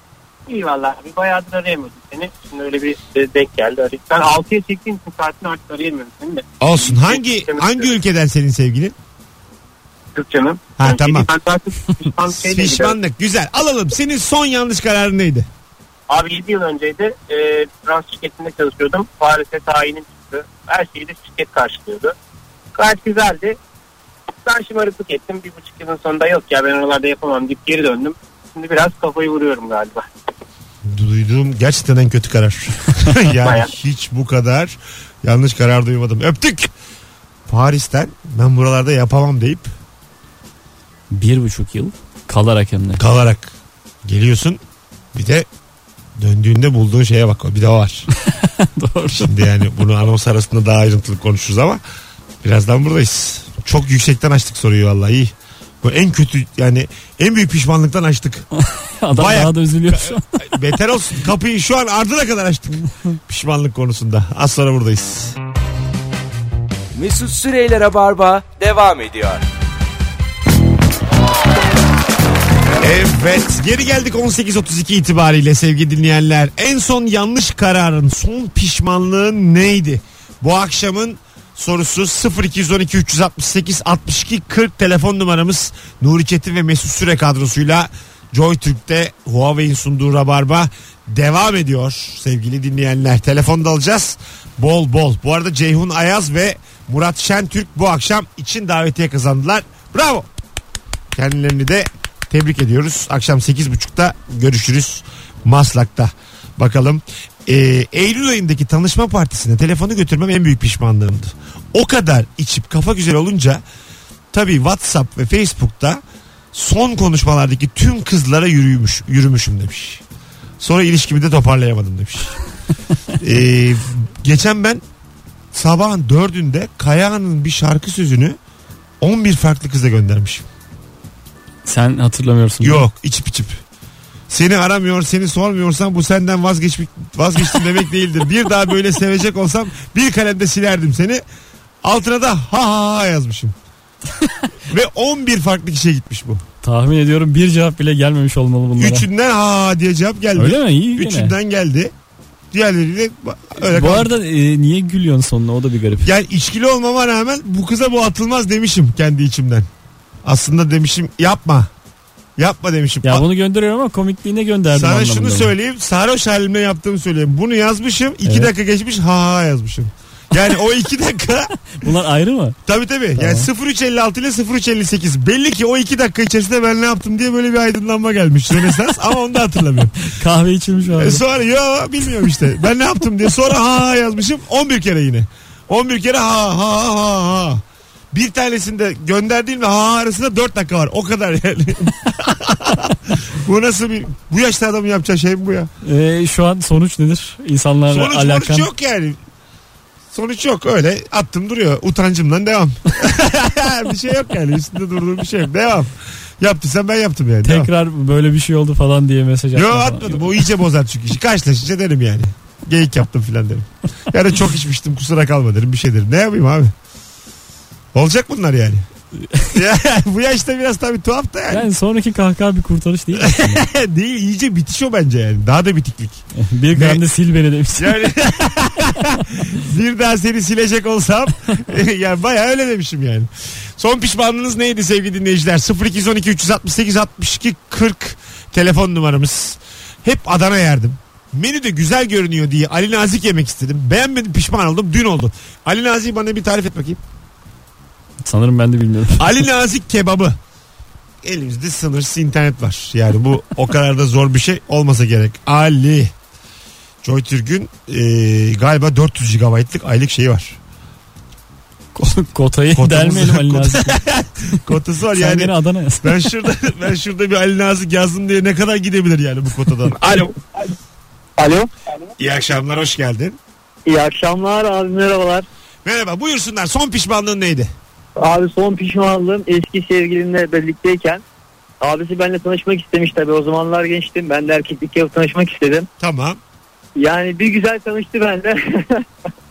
İyi valla abi bayağıdır arayamıyordum seni. Şimdi öyle bir e, denk geldi. Arayıp- Ben 6'ya çektiğim için saatini artık arayamıyorum seni de. Olsun. Hangi hangi ülkeden senin sevgilin? Türkçemin. Ha, Yani tamam. Ben şey artık pişman şeyle gidiyorum. Pişmanlık güzel. Alalım. Senin son yanlış kararın neydi? Abi 7 yıl önceydi e, Frans şirketinde çalışıyordum. Paris'e tayinim çıktı. Her şeyi de şirket karşılıyordu. Gayet güzeldi. Ben şımarıklık ettim. Bir buçuk yılın sonunda yok ya ben oralarda yapamam deyip geri döndüm. Şimdi biraz kafayı vuruyorum galiba. Duyduğum gerçekten en kötü karar. yani Bayağı. hiç bu kadar yanlış karar duymadım. Öptük. Paris'ten ben buralarda yapamam deyip Bir buçuk yıl kalarak hem de. kalarak geliyorsun. Bir de döndüğünde bulduğun şeye bak. Bir de o var. Doğru. Şimdi yani bunu anons arasında daha ayrıntılı konuşuruz ama birazdan buradayız. Çok yüksekten açtık soruyu vallahi iyi. Bu en kötü yani en büyük pişmanlıktan açtık. Adam Bayağı- daha da üzülüyor şu an. Beter olsun kapıyı şu an ardına kadar açtık. Pişmanlık konusunda. Az sonra buradayız. Mesut Süreyler'e barba devam ediyor. Evet geri geldik 18.32 itibariyle sevgili dinleyenler. En son yanlış kararın son pişmanlığın neydi? Bu akşamın sorusu 0212 368 62 40 telefon numaramız Nuri Çetin ve Mesut Süre kadrosuyla Joy Türk'te Huawei'in sunduğu Rabarba devam ediyor sevgili dinleyenler. Telefonda alacağız bol bol. Bu arada Ceyhun Ayaz ve Murat Şentürk bu akşam için davetiye kazandılar. Bravo. Kendilerini de tebrik ediyoruz. Akşam 8.30'da görüşürüz Maslak'ta. Bakalım. Ee, Eylül ayındaki tanışma partisine telefonu götürmem en büyük pişmanlığımdı. O kadar içip kafa güzel olunca tabii WhatsApp ve Facebook'ta son konuşmalardaki tüm kızlara yürümüş, yürümüşüm demiş. Sonra ilişkimi de toparlayamadım demiş. Ee, geçen ben sabahın dördünde Kaya'nın bir şarkı sözünü 11 farklı kıza göndermişim. Sen hatırlamıyorsun. Yok içip içip. Seni aramıyor, seni sormuyorsan bu senden vazgeçmek vazgeçtim demek değildir. Bir daha böyle sevecek olsam bir kalemde silerdim seni. Altına da ha ha ha yazmışım. Ve 11 farklı kişiye gitmiş bu. Tahmin ediyorum bir cevap bile gelmemiş olmalı bunlara. Üçünden ha ha diye cevap geldi. Öyle mi? İyi gene. Üçünden geldi. Diğerleriyle ba- öyle Bu kaldı. arada e, niye gülüyorsun sonuna o da bir garip. Yani içkili olmama rağmen bu kıza bu atılmaz demişim kendi içimden. Aslında demişim yapma. Yapma demişim. Ya bunu gönderiyorum ama komikliğine gönderdim Sana anlamında şunu bu. söyleyeyim. Sarhoş halimle yaptığımı söyleyeyim. Bunu yazmışım. iki Evet. dakika geçmiş ha ha yazmışım. Yani o iki dakika Bunlar ayrı mı? tabii tabii. Yani 0356 ile 0358. Belli ki o iki dakika içerisinde ben ne yaptım diye böyle bir aydınlanma gelmiş. Rönesans ama onu da hatırlamıyorum. Kahve içilmiş o E arada. sonra ya bilmiyorum işte. Ben ne yaptım diye sonra ha ha yazmışım 11 kere yine. 11 kere ha ha ha ha. Bir tanesinde gönderdiğimle ha ha arasında 4 dakika var. O kadar yani. bu nasıl bir bu yaşta adamın yapacağı şey mi bu ya? E, şu an sonuç nedir? İnsanlarla Sonuç alakan. monuç yok yani. Sonuç yok öyle attım duruyor. Utancımdan devam. bir şey yok yani üstünde durduğum bir şey yok. Devam. Yaptıysam ben yaptım yani. Devam. Tekrar böyle bir şey oldu falan diye mesaj Yo atma falan. atmadım. O iyice bozar çünkü işi. Karşılaşınca derim yani. Geyik yaptım filan derim. Ya da çok içmiştim kusura kalma derim bir şey derim. Ne yapayım abi? Olacak bunlar yani. ya, bu yaşta biraz tabii tuhaf da yani. Yani sonraki kahkaha bir kurtarış değil. Değil iyice bitiş o bence yani. Daha da bitiklik. bir gram da sil beni demiş. Yani bir daha seni silecek olsam yani bayağı öyle demişim yani. Son pişmanlığınız neydi sevgili dinleyiciler? 0212 368 62 40 telefon numaramız. Hep Adana yerdim. Menü de güzel görünüyor diye Ali Nazik yemek istedim. Beğenmedim pişman oldum dün oldu. Ali Nazik bana bir tarif et bakayım. Sanırım ben de bilmiyorum. Ali Nazik kebabı. Elimizde sınırsız internet var. Yani bu o kadar da zor bir şey olmasa gerek. Ali. Joy Türk'ün e, galiba 400 GB'lık aylık şeyi var. Kotayı Kotamız- delmeyelim Ali Kota- Nazik. Kotası var Sen yani. gene Adana yaz. Ben şurada ben şurada bir Ali Nazik yazdım diye ne kadar gidebilir yani bu kotadan. Alo. Alo. İyi akşamlar hoş geldin. İyi akşamlar abi merhabalar. Merhaba buyursunlar son pişmanlığın neydi? Abi son pişmanlığım eski sevgilimle birlikteyken abisi benimle tanışmak istemiş tabii o zamanlar gençtim. Ben de erkeklik yapıp tanışmak istedim. Tamam. Yani bir güzel tanıştı bende.